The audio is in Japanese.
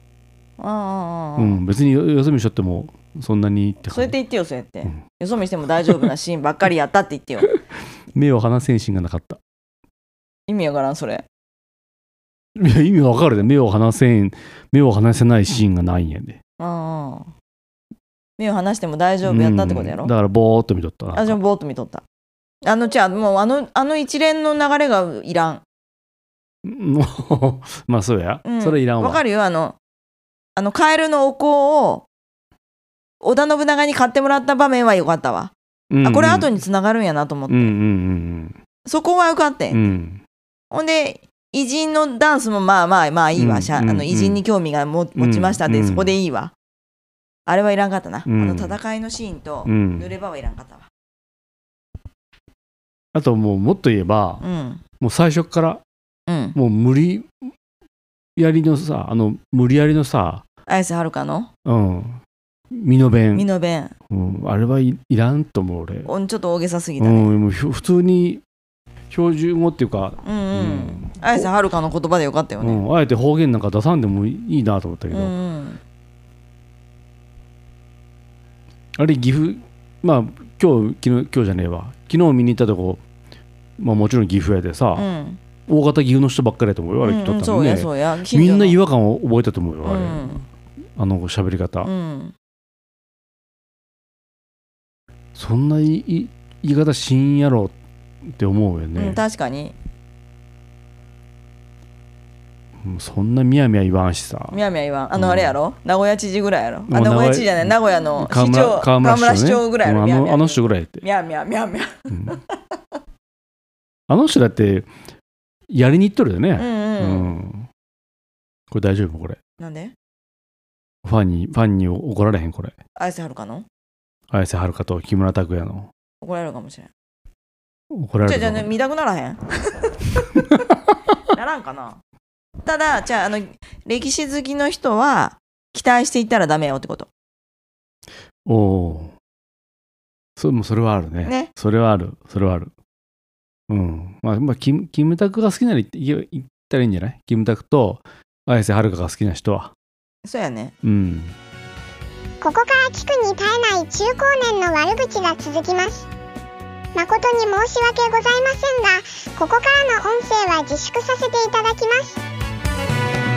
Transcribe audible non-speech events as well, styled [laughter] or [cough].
ああああうああん。別によよそ見しょっても、そんなにって感じそうやって言ってよそうやって、うんよそ見しても大丈夫なシーンばっかりやったって言って [laughs] よ目を離せんシーンがなかった。意味わからんそれいや意味わかるで目を離せん目を離せないシーンがないんやでああ目を離しても大丈夫やったってことやろ、うんだからぼーっと見とったなあじゃあぼーっと見とったあのじゃあもうあのあの一連の流れがいらんもう [laughs] まあそうや、うんそれいらんわわかるよあのあのカエルのお香を織田信長に買ってもらった場面は良かったわ、うんあこれ後ににつながるんやなと思って、うんうんそこは良かったうんうよ、んうんほんで偉人のダンスもまあまあまあいいわ、しゃうんうんあの偉人に興味がも持ちましたで、うんそこでいいわあれはいらんかったな、うんあの戦いのシーンとうん濡れ場はいらんかったわあともうもっと言えば、うんもう最初からうんもう無理やりのさあの無理やりのさ綾瀬はるかのうん身の美弁、濃弁うん、あれはい、いらんと思う俺、おちょっと大げさすぎうたねん、もうひょ普通に標準語っていうか、うんううん綾瀬はるかの言葉でよかったようねん、あえて方言なんか出さんでもいいなと思ったけうど、んうんあれ岐阜まあ今日昨日今日じゃねえわ昨日見に行ったとこまあもちろん岐阜やでさ、うん大型岐阜の人ばっかりだと思うよあれ来とうっん、たそのうね、やそうやみんな違わ和感を覚えたと思うよあれ、あの喋り方、うん、そんないい言い方しんやろって思うようん、ね、確かにうんそんなみやみや言わんしさみやみや言わんあうのんあれやろ名古屋知事ぐらいやろまああ名古名古屋屋知事じゃない名古屋の河市村長河河村市ね長ぐらいやろうんあみやみのやあの人ぐらいって、みやみやみやみやうんあの人だってやりに行っとるようね、んううん、んこれ大丈夫これなんでファンにファンに怒られへんこれ綾瀬はるかの綾瀬はるかと木村拓哉の怒られるかもしれん怒られじゃあじゃるあ、かね、も見たくならへんならんかなただじゃああの歴史好きの人は期待していったらダメよってことおおーそもうそれはあるねねそれはあるそれはあるうんまあ、まあ、キムキムタクが好きなら行って行け行ったらいいんじゃないキムタクと綾瀬はるかが好きな人はそうやねうんここから聞くに耐えない中高年の悪口が続きます誠に申し訳ございませんがここからの音声は自粛させていただきます